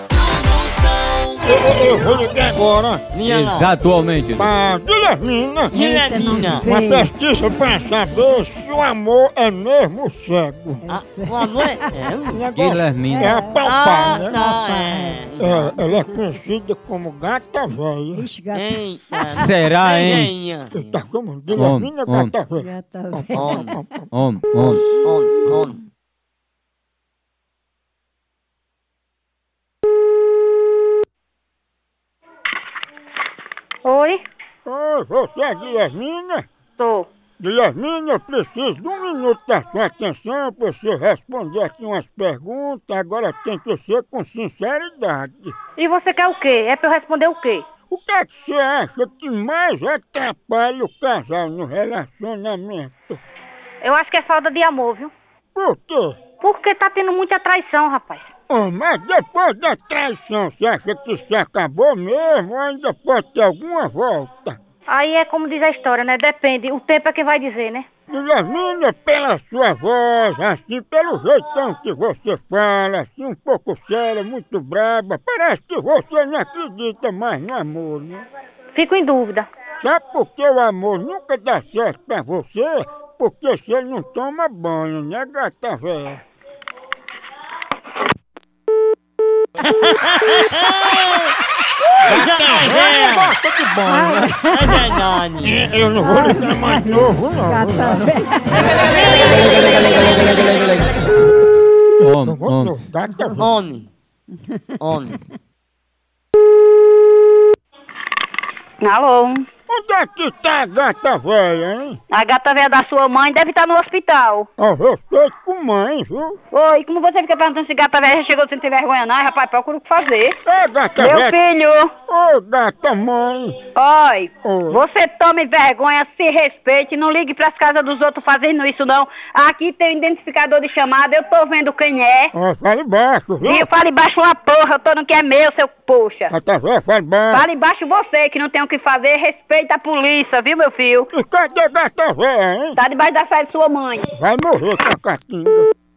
eu vou ligar agora Minha não. é Exatamente. pra Guilhermina, Eita, nome Guilhermina. uma feio. pesquisa pra saber se o amor é mesmo cego. Ah, o amor é. é o- É Guilhermina. a Ah, palpar, né? não, é. É, ela é conhecida como gata velha. Ixi, gata, Eita. Será, hein? Venha. Tu tá como? Guilhermina, Homem, gata velha. gata velha. Homem, Homem, homem. homem, homem. Oi? Oi, você é Guilhermina? Tô. Guilhermina, eu preciso de um minuto da sua atenção para você responder aqui umas perguntas. Agora tem que ser com sinceridade. E você quer o quê? É pra eu responder o quê? O que é que você acha que mais atrapalha o casal no relacionamento? Eu acho que é falta de amor, viu? Por quê? Porque tá tendo muita traição, rapaz. Ah, mas depois da traição, você acha que isso acabou mesmo ou ainda pode ter alguma volta? Aí é como diz a história, né? Depende. O tempo é quem vai dizer, né? Guilhermina, pela sua voz, assim, pelo jeitão que você fala, assim, um pouco séria, muito braba, parece que você não acredita mais no amor, né? Fico em dúvida. Sabe por que É o amor nunca dá certo pra você? Porque você não toma banho, né, gata velha? Tá Ela não gosta de banho, né? É verdade. Eu não vou ligar mais novo, não. Gata velha. Homem, Não vou, não. homem. Gata velha. Homem. Homem. Alô? Onde é que tá a gata velha, hein? A gata velha da sua mãe deve estar no hospital. Ó, respeito com mãe, viu? Oi, como você fica perguntando se gata velha já chegou sem ter vergonha, não? Rapaz, procura o que fazer. Ô, gata Meu velha. filho, Ô, gata mãe. oi. Oi. Você tome vergonha, se respeite, não ligue pras casas dos outros fazendo isso, não. Aqui tem um identificador de chamada, eu tô vendo quem é. Ó, fala embaixo, E viu? eu falo embaixo uma porra, eu tô no que é meu, seu poxa. Gata velha, fala embaixo. Fala embaixo você que não tem o que fazer, respeita a polícia, viu, meu filho? E cadê a gata velha, hein? Tá debaixo da saia de sua mãe. Vai morrer com a catinga.